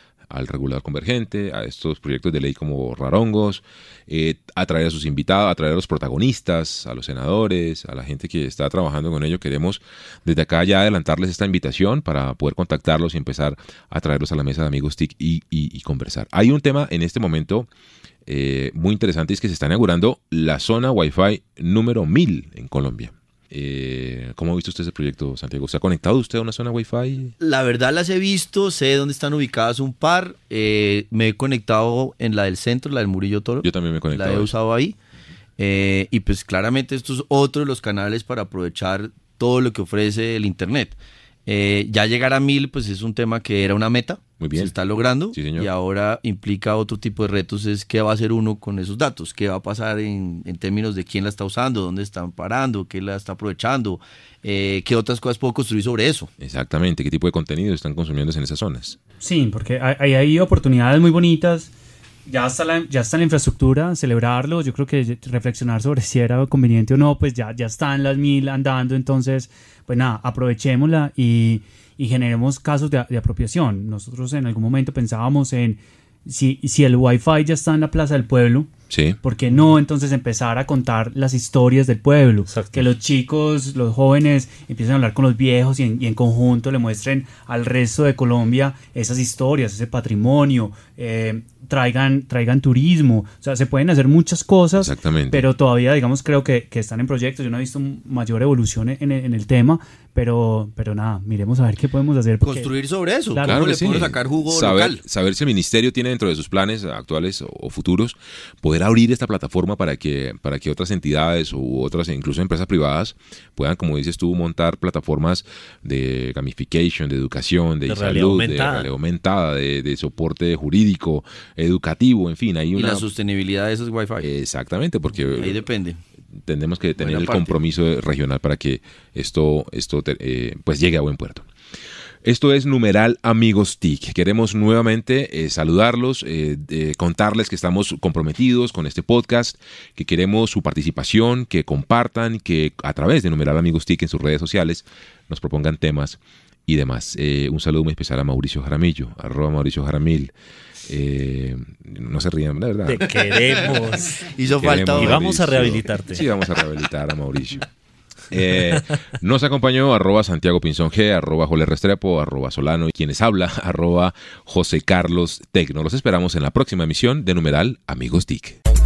al regulador convergente, a estos proyectos de ley como Rarongos, eh, a traer a sus invitados, a traer a los protagonistas, a los senadores, a la gente que está trabajando con ello. Queremos desde acá ya adelantarles esta invitación para poder contactarlos y empezar a traerlos a la mesa de Amigos TIC y, conversar. Hay un tema en este momento eh, muy interesante, es que se está inaugurando la zona Wi-Fi número 1000 en Colombia. Eh, ¿Cómo ha visto usted ese proyecto, Santiago? ¿Se ha conectado usted a una zona Wi-Fi? La verdad las he visto, sé dónde están ubicadas un par. Eh, me he conectado en la del centro, la del Murillo Toro. Yo también me he conectado. La he usado ahí. Eh, y pues claramente esto es otro de los canales para aprovechar todo lo que ofrece el Internet. Eh, ya llegar a mil, pues es un tema que era una meta. Muy bien. Se está logrando. Y ahora implica otro tipo de retos, es qué va a hacer uno con esos datos, qué va a pasar en, términos de quién la está usando, dónde están parando, qué la está aprovechando, eh, qué otras cosas puedo construir sobre eso. Exactamente, qué tipo de contenido están consumiendo en esas zonas. Sí, porque hay, hay oportunidades muy bonitas. Ya está, la, ya está la infraestructura, celebrarlo, yo creo que reflexionar sobre si era conveniente o no, pues ya, ya están las mil andando, entonces pues nada, aprovechémosla y, y generemos casos de, apropiación. Nosotros en algún momento pensábamos en si, si el Wi-Fi ya está en la plaza del pueblo, Sí. ¿Por qué no entonces empezar a contar las historias del pueblo? Que los chicos, los jóvenes empiecen a hablar con los viejos y en, conjunto le muestren al resto de Colombia esas historias, ese patrimonio, eh, traigan, traigan turismo. O sea, se pueden hacer muchas cosas, Exactamente. pero todavía, digamos, creo que, están en proyectos. Yo no he visto mayor evolución en, el tema, pero, pero nada, miremos a ver qué podemos hacer. Construir sobre eso. Claro, le sacar jugo saber, local? Saber si el ministerio tiene dentro de sus planes actuales o futuros poder abrir esta plataforma para que, para que otras entidades u otras, incluso empresas privadas, puedan, como dices tú, montar plataformas de gamification, de educación, de, salud, de realidad aumentada, de, soporte jurídico, educativo, en fin. Hay una... Y la sostenibilidad de esos Wi-Fi. Exactamente, porque... Ahí depende tenemos que tener el compromiso regional para que esto, esto eh, pues llegue a buen puerto. Esto es Numeral Amigos TIC. Queremos nuevamente eh, saludarlos, eh, contarles que estamos comprometidos con este podcast, que queremos su participación, que compartan, que a través de Numeral Amigos TIC en sus redes sociales nos propongan temas y demás. Eh, un saludo muy especial a Mauricio Jaramillo, arroba Mauricio Jaramil. no se rían, la verdad. Te queremos. Hizo falta. Y vamos a rehabilitarte. Sí, vamos a rehabilitar a Mauricio. Eh, nos acompañó arroba Santiago Pinzón G, arroba Jole Restrepo, arroba Solano y quienes habla, arroba José Carlos Tecno. Los esperamos en la próxima emisión de Numeral Amigos TIC.